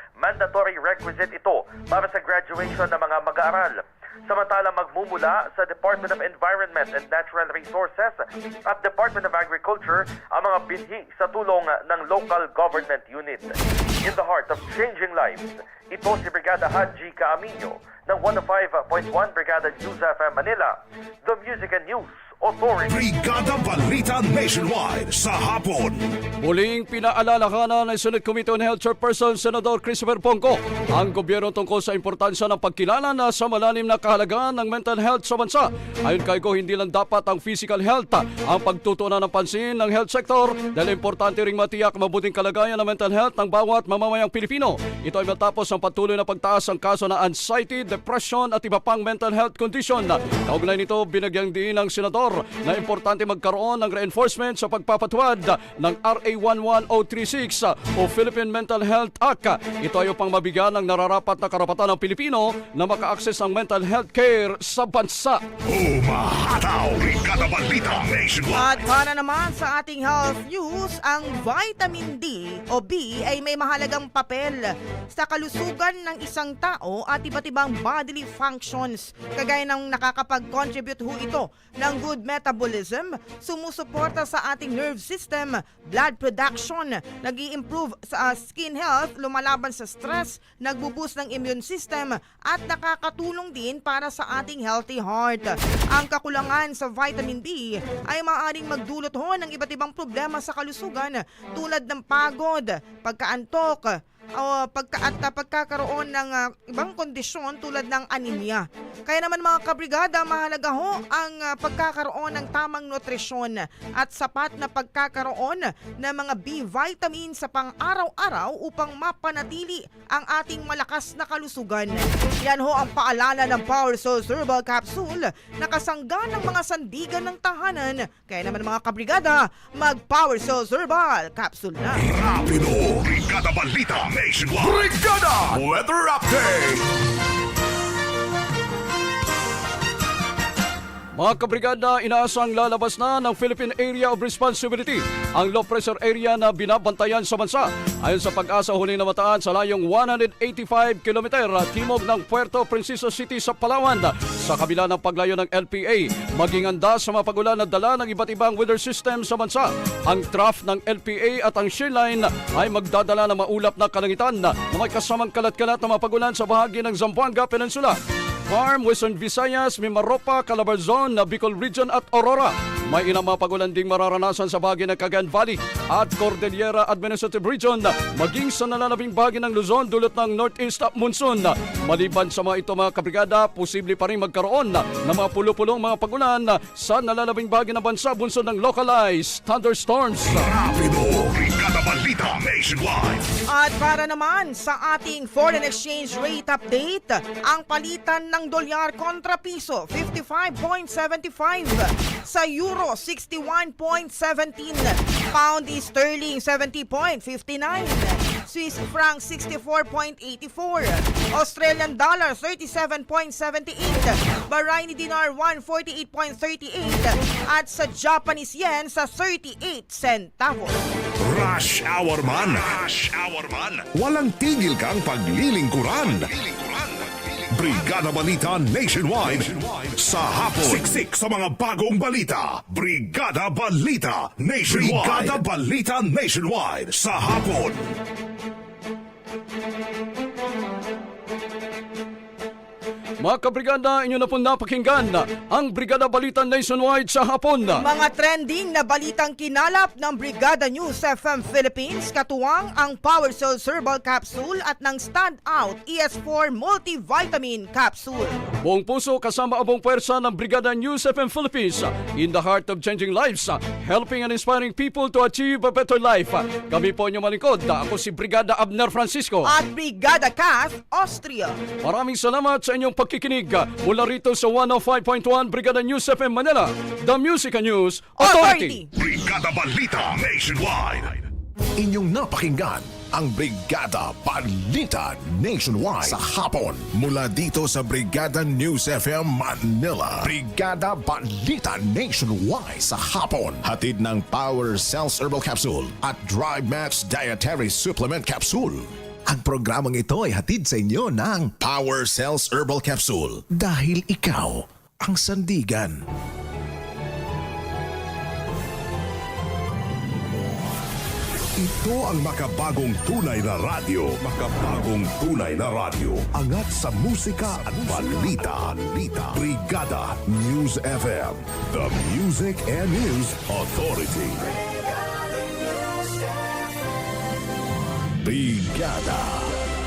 Mandatory requisite ito para sa graduation ng mga mag-aaral. Samantalang magmumula sa Department of Environment and Natural Resources at Department of Agriculture ang mga binhi sa tulong ng local government unit. In the heart of changing lives, ito si Brigada Haji Kaaminyo ng 105.1 Brigada News FM Manila, The Music and News Authority. Brigada Balita Nationwide sa hapon. Muling pinaalalahanan ng Senate Committee on Health Chairperson Senador Christopher Ponco ang gobyerno tungkol sa importansya ng pagkilala na sa malalim na kahalagaan ng mental health sa bansa. Ayon kay Go, hindi lang dapat ang physical health ang pagtutunan ng pansin ng health sector dahil importante ring matiyak mabuting kalagayan ng mental health ng bawat mamamayang Pilipino. Ito ay matapos ang patuloy na pagtaas ng kaso ng anxiety, depression at iba pang mental health condition. Kaugnay nito, binagyang diin ng senador na importante magkaroon ng reinforcement sa pagpapatuwad ng RA 11036 o Philippine Mental Health Act. Ito ay upang mabigyan ng nararapat na karapatan ng Pilipino na maka-access ng mental health care sa bansa. Umahataw. Brigada Balita Nationwide. At para naman sa ating health news, ang vitamin D o B ay may mahalagang papel sa kalusugan ng isang tao at iba't ibang bodily functions. Kagaya ng nakakapag-contribute ho ito ng good metabolism, sumusuporta sa ating nerve system, blood production, nag improve sa uh, skin health, lumalaban sa stress, nagbuboost ng immune system, at nakakatulong din para sa ating healthy heart. Ang kakulangan sa vitamin B ay maaaring magdulot ho ng iba't ibang problema sa kalusugan tulad ng pagod, pagkaantok, o pagka at uh, pagkakaroon ng uh, ibang kondisyon tulad ng anemia. Kaya naman mga kabrigada, mahalaga ho ang uh, pagkakaroon ng tamang nutrisyon at sapat na pagkakaroon ng mga B vitamin sa pang-araw-araw upang mapanatili ang ating malakas na kalusugan. Yan ho ang paalala ng Power Source Herbal Capsule na kasangga ng mga sandigan ng tahanan. Kaya naman mga kabrigada, mag-Power Source Herbal Capsule na. Rapido. Brigada Balita Nationwide. Brigada Weather Update. Mga kabrigada, inaasang lalabas na ng Philippine Area of Responsibility ang low pressure area na binabantayan sa bansa. Ayon sa pag-asa huli na mataan sa layong 185 km timog ng Puerto Princesa City sa Palawan. Sa kabila ng paglayo ng LPA, maging handa sa mga pagulan na dala ng iba't ibang weather system sa bansa. Ang trough ng LPA at ang shear line ay magdadala ng maulap na kalangitan may kasamang kalat-kalat na mga pagulan sa bahagi ng Zamboanga Peninsula. Farm, Western Visayas, Mimaropa, Calabarzon, Bicol Region at Aurora. May ilang mga pagulan ding mararanasan sa bahagi ng Cagayan Valley at Cordillera Administrative Region, maging sa nalalabing bahagi ng Luzon dulot ng Northeast Monsoon. Maliban sa mga ito mga kabrigada, posible pa rin magkaroon ng mga pulo-pulong mga pagulan sa nalalabing bahagi ng bansa bunsod ng localized thunderstorms. Rapido. Nationwide. At para naman sa ating foreign exchange rate update, ang palitan ng dolyar kontra piso 55.75, sa euro 61.17, pound sterling 70.59, Swiss franc 64.84, Australian dollar 37.78, Bahraini dinar 148.38 at sa Japanese yen sa 38 centavos. Rush Hour man. Rush Hour man. Walang tigil kang paglilingkuran. Brigada Balita Nationwide sa hapon. Siksik sa mga bagong balita. Brigada Balita Nationwide. Brigada Balita Nationwide sa hapon. Mga kabrigada, inyo na po napakinggan ang Brigada Balita Nationwide sa hapon. Mga trending na balitang kinalap ng Brigada News FM Philippines, katuwang ang Power Cell Herbal Capsule at ng Standout ES4 Multivitamin Capsule. Buong puso kasama ang buong pwersa ng Brigada News FM Philippines in the heart of changing lives, helping and inspiring people to achieve a better life. Kami po inyong malingkod. Ako si Brigada Abner Francisco. At Brigada Cath, Austria. Maraming salamat sa inyong pagkikinig mula rito sa 105.1 Brigada News FM Manila, The Music and News Authority. Authority. Brigada Balita Nationwide. Inyong napakinggan ang Brigada Balita Nationwide sa hapon mula dito sa Brigada News FM Manila. Brigada Balita Nationwide sa hapon. Hatid ng Power Cells Herbal Capsule at Drive Max Dietary Supplement Capsule. Ang programang ito ay hatid sa inyo ng Power Cells Herbal Capsule dahil ikaw ang sandigan. Ito ang makabagong tunay na radyo. Makabagong tunay na radyo. Angat sa musika at balita. balita. Brigada News FM. The Music and News Authority. Brigada